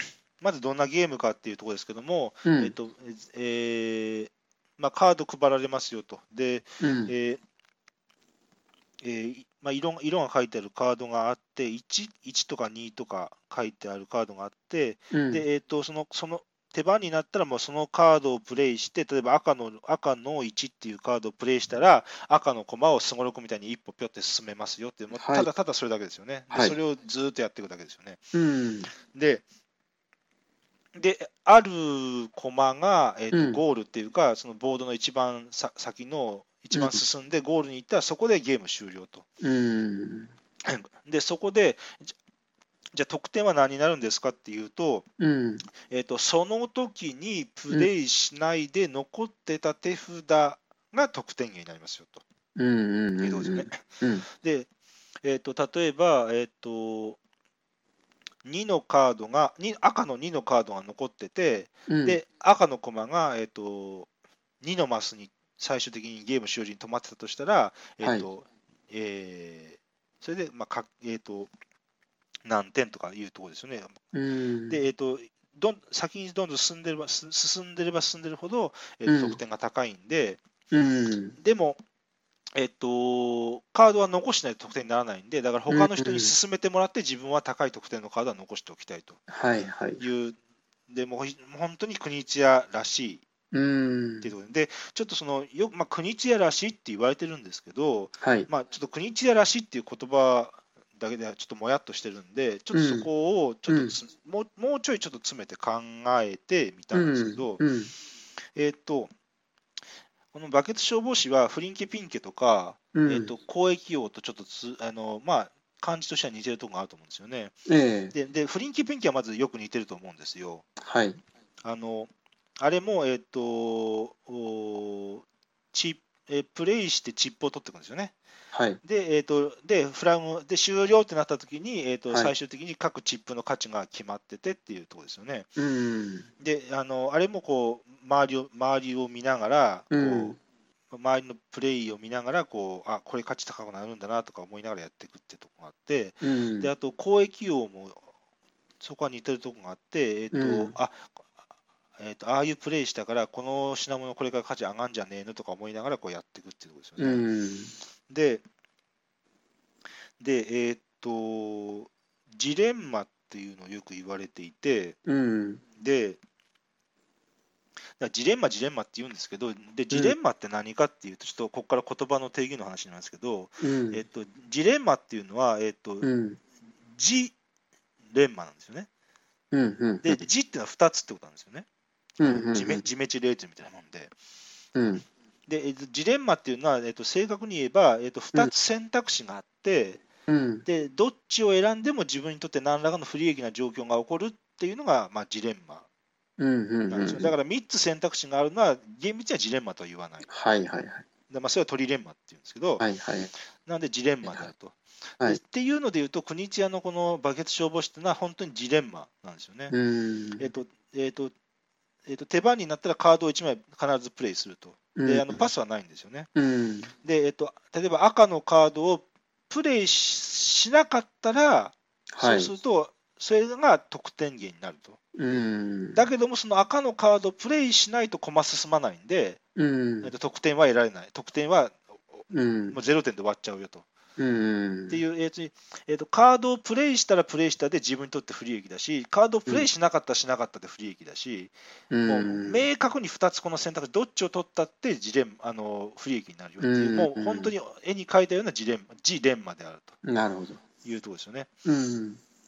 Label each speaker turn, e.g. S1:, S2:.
S1: まずどんなゲームかっていうところですけども、
S2: うん。
S1: えーっと、えーまあ、カード配られますよと。で、
S2: うん
S1: えーえーまあ、色が色が書いてあるカードがあって1、1とか2とか書いてあるカードがあって、
S2: うん
S1: で、えーっとそのその手番になったらもうそのカードをプレイして、例えば赤の赤の1っていうカードをプレイしたら、赤の駒をすごろくみたいに一歩ぴょって進めますよって、ただただそれだけですよね。で
S2: はい
S1: それをずーっとやっていくだけですよね。
S2: うん。
S1: で、である駒が、えーと
S2: うん
S1: ゴールっていうか、そのボードの一番さ先の、一番進んでゴールに行ったら、そこでゲーム終了と。
S2: うん。
S1: で、そこで、じゃあ得点は何になるんですかっていうと、
S2: うん。
S1: えー、とその時にプレイしないで残ってた手札が得点源になりますよと
S2: うん。
S1: でえー、と例えば、えー、と2のカードが2赤の2のカードが残ってて、
S2: うん。
S1: で赤の駒が、えー、と2のマスに最終的にゲーム終了に止まってたとしたら、えーとえーそれで、まあかえー、と何点とかいうところですよね。
S2: うん。
S1: で、えー、とどん先にどんどん進んでればす進んでれば進んでるほど、えー得点が高いんで、
S2: うん。
S1: でも、えっと、カードは残しないと得点にならないんで、だから他の人に進めてもらって、自分は高い得点のカードは残しておきたいと。
S2: はいはい。
S1: いう、でもう本当に国津屋らしい。
S2: うん。
S1: っていうところで、でちょっとそのよ、まあ、国津屋らしいって言われてるんですけど、
S2: はい。
S1: まあ、ちょっと国津屋らしいっていう言葉だけではちょっともやっとしてるんで、ちょっとそこをちょっとつ、もうもうちょいちょっと詰めて考えてみたんですけど、
S2: うん。
S1: えっ、と、このバケツ消防士はフリンケピンケとか、
S2: うん。
S1: えー、と交易王とちょっとつあの、まあ、感じとしては似てるところがあると思うんですよね。
S2: ええ。
S1: でで、フリンケピンケはまずよく似てると思うんですよ。
S2: はい。
S1: あのあれも、えっ、とおチえープレイしてチップを取っていくんですよね。
S2: はい。
S1: で、えー、とでフラグで終了ってなった時に、えーと
S2: はい
S1: 最終的に各チップの価値が決まっててっていうところですよね。
S2: うん。
S1: で、あのあれもこう周りを周りを見ながら、こう
S2: うん
S1: 周りのプレイを見ながらこう、あこれ価値高くなるんだなとか思いながらやっていくってとこがあって、
S2: うん。
S1: であと交易王もそこは似てるとこがあって、えっと
S2: うん
S1: あえっとああいうプレイしたから、この品物これから価値上がんじゃねえのとか思いながらこうやっていくっていうとこですよね。
S2: うん。
S1: で、でえっと、ジレンマっていうのをよく言われていて、
S2: うん。
S1: で、ジレンマ、ジレンマって言うんですけど、でジレンマって何かっていうと、ちょっとここから言葉の定義の話なんですけど、
S2: うん。
S1: えっと、ジレンマっていうのは、えっと、
S2: うん。
S1: ジレンマなんですよね。
S2: うん。うん。
S1: で、ジっていうのは2つってことなんですよね。
S2: うん。
S1: ジメジメチレーツみたいなもんで。
S2: うん。
S1: で、えっとジレンマっていうのは、えっと、正確に言えば、えっと、2つ選択肢があって、
S2: うん。
S1: で、どっちを選んでも自分にとって何らかの不利益な状況が起こるっていうのが、まあ、ジレンマ。なんですよ。だから3つ選択肢があるのは、厳密にはジレンマとは言わない。
S2: はいはいはい。
S1: でまあ、それはトリレンマっていうんですけど、
S2: はいはい。
S1: なんでジレンマであると。
S2: はい
S1: でっていうのでいうと、国津屋のこのバケツ消防士っていうのは本当にジレンマなんですよね。
S2: うん。
S1: えっと、えっと、えっと、手番になったらカードを1枚必ずプレイすると。で、あのパスはないんですよね。
S2: うん。
S1: で、えっと、例えば赤のカードをプレイししなかったら、そう
S2: はい。
S1: すると、それが得点源になると。
S2: うん。
S1: だけども、その赤のカードをプレイしないと駒進まないんで、
S2: うん
S1: えっ。と、得点は得られない。得点は
S2: うん
S1: もう。0点で終わっちゃうよと。
S2: うん。
S1: っていう、ええーと、カードをプレイしたらプレイしたで自分にとって不利益だし、カードをプレイしなかったらしなかったで不利益だし、
S2: うん。
S1: もう明確に2つこの選択肢、どっちを取ったってジレンあの不利益になるよっていう、
S2: うん
S1: もう本当に絵に描いたようなジレンジレンマである
S2: なるほど。
S1: というところですよね。
S2: うん。